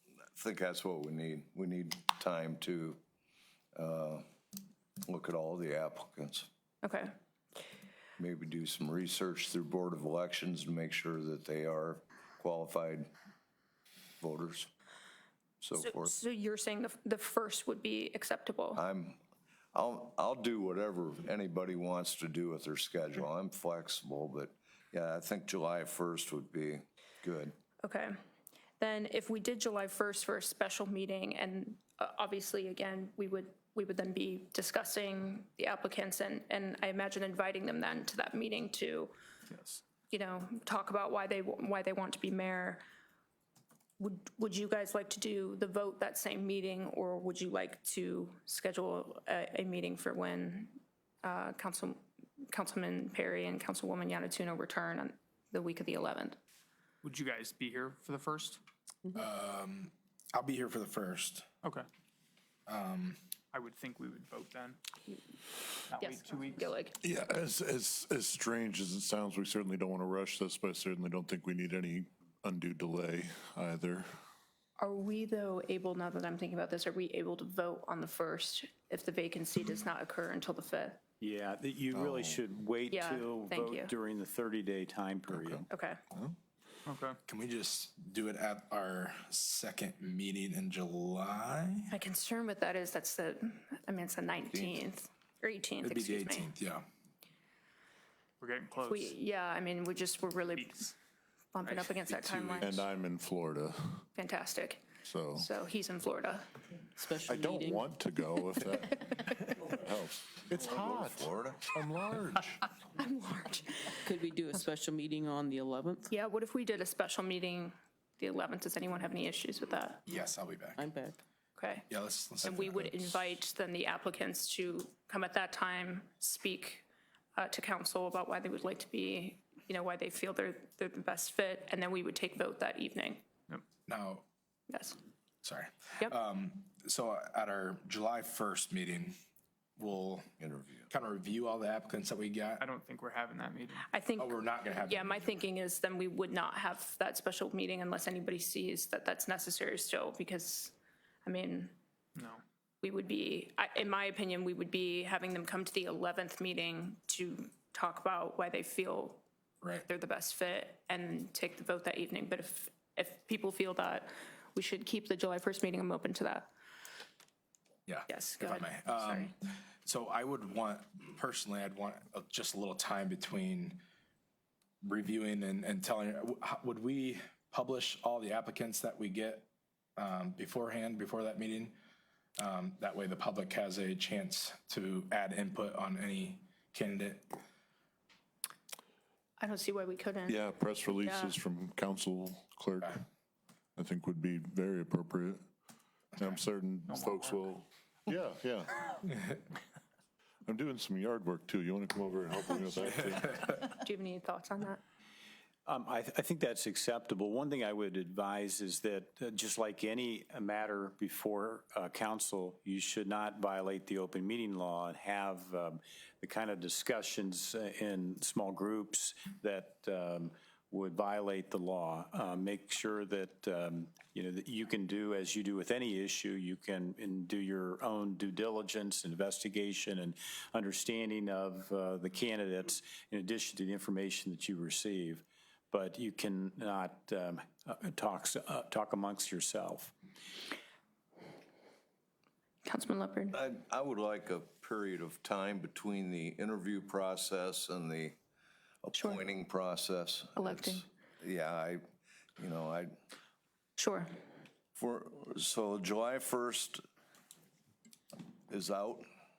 I think that's what we need. We need time to uh, look at all the applicants, Okay, maybe do some research through Board of Elections to make sure that they are qualified voters, so forth. so you're saying the, the first would be acceptable? I'll, I'll do whatever anybody wants to do with their schedule. I'm flexible, but yeah, I think July 1st would be good. Okay. Then if we did July 1st for a special meeting, and uh, obviously, again, we would, we would then be discussing the applicants and, and I imagine inviting them then to that meeting to, you know, talk about why they, wa- why they want to be mayor. Would, would you guys like to do the vote that same meeting, or would you like to schedule a, a meeting for when uh, Council, Councilman Perry and Councilwoman Yanatuno return on the week of the 11th? Would you guys be here for the first? Um, I'll be here for the first. Okay. Um, I would think we would vote then. Not wait two weeks. Gillig. Yeah, as, as, as strange as it sounds, we certainly don't want to rush this, but I certainly don't think we need any undue delay either. Are we though able, now that I'm thinking about this, are we able to vote on the first if the vacancy does not occur until the 5th? Yeah, that you really should wait Yeah, to thank you. vote during the 30-day time period. Okay, Okay. Can we just do it at our second meeting in July? my concern with that is that's the, I mean, it's the 19th or 18th, It'd be the excuse me. 18th, yeah. We're getting close. We, yeah, I mean, we just, we're really bumping up against that timeline. And I'm in Florida, Fantastic. so So he's in Florida. I don't want to go if that helps. It's hot. Florida? I'm large. I'm large. Could we do a special meeting on the 11th? Yeah, what if we did a special meeting the 11th? Does anyone have any issues with that? Yes, I'll be back. I'm back. Okay. Yeah, let's, let's. And we would invite then the applicants to come at that time, speak uh, to council about why they would like to be, you know, why they feel they're, they're the best fit, and then we would take vote that evening. Now, Yes. sorry. Um, Yep. So at our July first meeting, we'll Interview. kind of review all the applicants that we I got. don't think we're having that meeting. I think, Oh, we're not gonna have. yeah, my thinking is then we would not have that special meeting unless anybody sees that that's necessary still, because, I mean, No. we would be, I- in my opinion, we would be having them come to the 11th meeting to talk about why they feel Right. they're the best fit and take the vote that evening. But if, if people feel that, we should keep the July 1st meeting, I'm open to that. Yeah. Yes, go if I ahead. may. Um, Sorry. So I would want, personally, I'd want uh, just a little time between reviewing and, and telling, w- how- would we publish all the applicants that we get um, beforehand, before that meeting? Um, That way the public has a chance to add input on any candidate. I don't see why we couldn't. Yeah, press releases from council clerk, I think would be very appropriate. And I'm certain folks will, yeah, yeah. I'm doing some yard work too. You want to come over and help me with that too? Do you have any thoughts on that? Um, I, I think that's acceptable. One thing I would advise is that, uh, just like any matter before uh, council, you should not violate the open meeting law and have um, the kind of discussions uh, in small groups that um, would violate the law. Uh, Make sure that, um, you know, that you can do, as you do with any issue, you can and do your own due diligence, investigation, and understanding of uh, the candidates in addition to the information that you receive but you cannot um, uh, talk, s- uh, talk amongst yourself. Councilman Leopard? I, I would like a period of time between the interview process and the appointing process. Electing. It's- Yeah, I, you know, I, Sure. for, so July 1st is out?